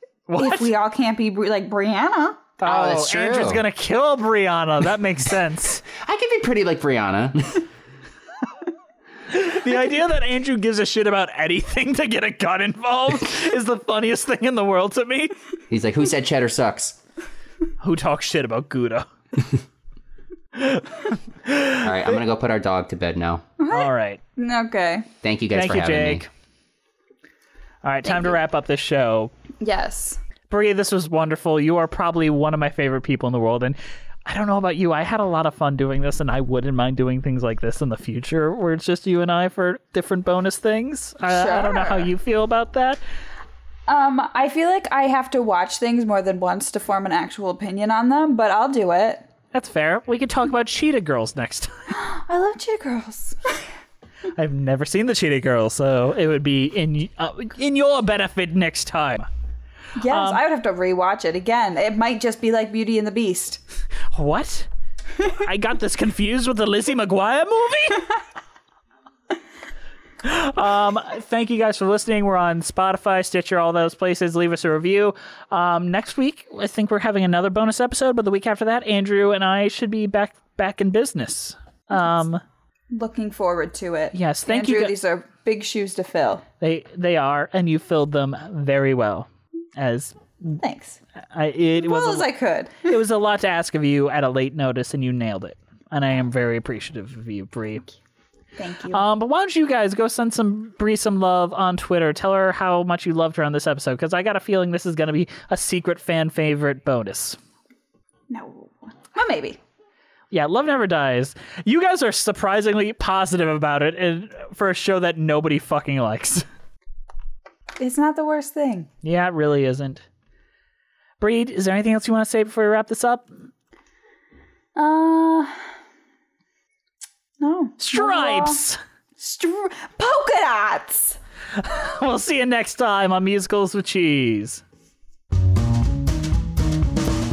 What? if we all can't be like Brianna. Oh, that's true. Andrew's gonna kill Brianna. That makes sense. I can be pretty like Brianna. the idea that Andrew gives a shit about anything to get a gun involved is the funniest thing in the world to me. He's like, who said cheddar sucks? Who talks shit about Gouda? All right, I'm gonna go put our dog to bed now. All right. Okay. Thank you guys Thank for you, having Jake. me. All right, time to wrap up this show. Yes. Brie, this was wonderful. You are probably one of my favorite people in the world. And I don't know about you. I had a lot of fun doing this, and I wouldn't mind doing things like this in the future where it's just you and I for different bonus things. I, I don't know how you feel about that. Um, I feel like I have to watch things more than once to form an actual opinion on them, but I'll do it. That's fair. We could talk about Cheetah Girls next time. I love Cheetah Girls. I've never seen the Cheetah Girls, so it would be in uh, in your benefit next time. Yes, Um, I would have to rewatch it again. It might just be like Beauty and the Beast. What? I got this confused with the Lizzie McGuire movie. um, thank you guys for listening. We're on Spotify, Stitcher, all those places. Leave us a review. Um, next week, I think we're having another bonus episode, but the week after that, Andrew and I should be back back in business. Um, Looking forward to it. Yes, thank you Andrew, gu- These are big shoes to fill. they they are, and you filled them very well. As Thanks. I, it was Well a- as I could. it was a lot to ask of you at a late notice, and you nailed it. And I am very appreciative of you, Bree. Thank you. Um, but why don't you guys go send some Bree some love on Twitter? Tell her how much you loved her on this episode, because I got a feeling this is going to be a secret fan favorite bonus. no. Well, maybe. Yeah, Love Never Dies. You guys are surprisingly positive about it, and for a show that nobody fucking likes. It's not the worst thing. yeah, it really isn't. Bree, is there anything else you want to say before we wrap this up? Uh. No. Stripes. Stri- polka dots. We'll see you next time on Musicals with Cheese.